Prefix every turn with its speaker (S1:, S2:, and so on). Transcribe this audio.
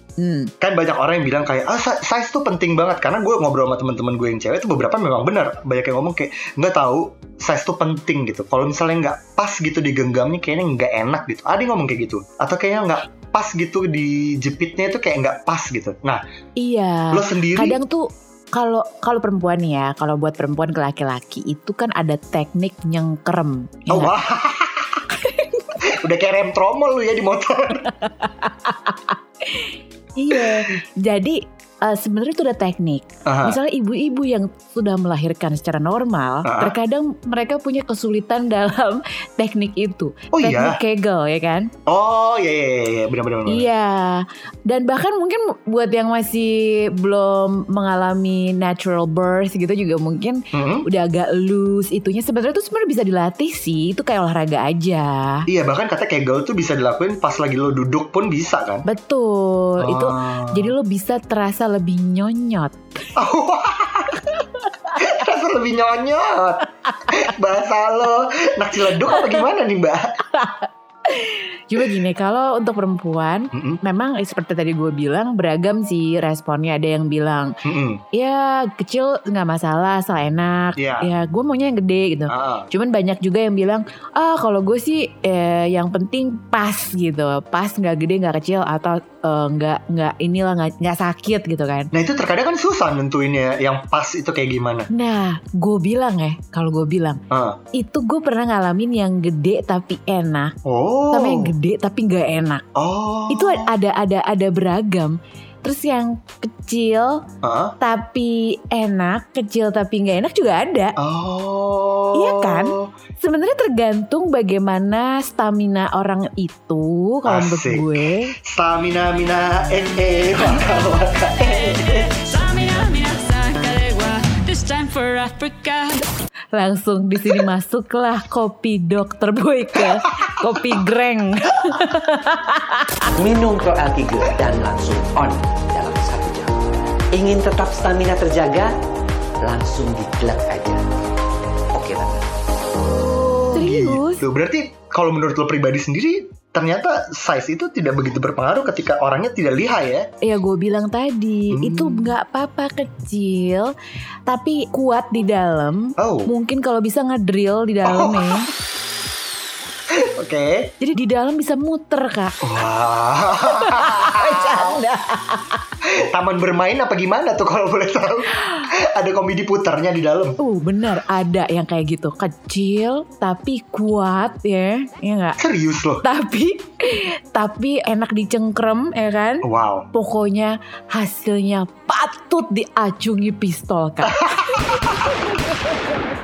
S1: Hmm.
S2: Kan banyak orang yang bilang kayak, ah si- size tuh penting banget. Karena gue ngobrol sama teman-teman gue yang cewek tuh beberapa memang benar. Banyak yang ngomong kayak, nggak tahu size tuh penting gitu. Kalau misalnya nggak pas gitu digenggamnya kayaknya nggak enak gitu. Ada yang ngomong kayak gitu. Atau kayaknya nggak pas gitu di jepitnya itu kayak nggak pas gitu. Nah,
S1: Iya.
S2: lo sendiri
S1: kadang tuh kalau kalau perempuan nih ya, kalau buat perempuan ke laki-laki itu kan ada teknik nyengkerem. ya
S2: Oh,
S1: nggak?
S2: wah. Udah kayak rem tromol lu ya di motor.
S1: Iya. Jadi eh, sebenarnya itu ada teknik.
S2: Aha.
S1: Misalnya ibu-ibu yang sudah melahirkan secara normal,
S2: Ah.
S1: terkadang mereka punya kesulitan dalam teknik itu.
S2: Oh iya.
S1: teknik Kegel ya kan?
S2: Oh iya iya iya benar-benar.
S1: Iya. Dan bahkan mungkin buat yang masih belum mengalami natural birth gitu juga mungkin
S2: Mhm.
S1: udah agak loose itunya sebenarnya tuh sebenarnya bisa dilatih sih. Itu kayak olahraga aja.
S2: Iya bahkan kata kegel tuh bisa dilakuin pas lagi lo duduk pun bisa kan.
S1: Betul. Itu
S2: Ah.
S1: jadi lo bisa terasa lebih nyonyot.
S2: Terasa lebih nyonyot. Bahasa lo nak ciledug apa gimana nih mbak?
S1: Cuma gini, kalau untuk perempuan
S2: Mhm,
S1: Memang seperti tadi gue bilang beragam sih responnya ada yang bilang
S2: mhm.
S1: ya kecil nggak masalah asal enak
S2: Iya.
S1: ya gue maunya yang gede gitu
S2: Ah,
S1: cuman banyak juga yang bilang ah kalau gue sih eh, yang penting pas gitu pas nggak gede nggak kecil atau eh, nggak nggak inilah nggak nggak sakit gitu kan
S2: Nah itu terkadang kan susah nentuinnya yang pas itu kayak gimana.
S1: nah gue bilang ya kalau gue bilang
S2: Ah.
S1: itu gue pernah ngalamin yang gede tapi enak
S2: Oh.
S1: sama yang gede tapi nggak enak
S2: Oh.
S1: itu ada ada ada beragam terus yang kecil
S2: Ah.
S1: tapi enak kecil tapi nggak enak juga ada
S2: Oh.
S1: Iya kan? sebenarnya tergantung bagaimana stamina orang itu kalau menurut
S2: Asik.
S1: gue
S2: Stamina mina eh eh waka waka eh eh.
S3: This time for Africa.
S1: langsung di sini masuklah kopi dokter boy ke kopi greng
S4: Minum Proalki Gold dan langsung on dalam satu jam. Ingin tetap stamina terjaga? Langsung diglek aja. Oke banget.
S2: Oh,
S1: serius
S2: Tuh berarti kalau menurut lo pribadi sendiri ternyata size itu tidak begitu berpengaruh ketika orangnya tidak lihai ya.
S1: ya gue bilang tadi
S2: Hmm.
S1: itu nggak apa-apa kecil tapi kuat di dalam
S2: Oh.
S1: mungkin kalau bisa ngedrill di dalam ya
S2: Oke.
S1: jadi di dalam bisa muter kak
S2: Oh. Wah. Taman bermain apa gimana tuh kalau boleh tahu? Ada komedi putarnya di dalam.
S1: Uh benar ada yang kayak gitu kecil tapi kuat ya ya nggak
S2: Serius loh.
S1: tapi tapi enak dicengkrem ya kan
S2: Oh, Wow.
S1: pokoknya hasilnya patut diacungi pistol kan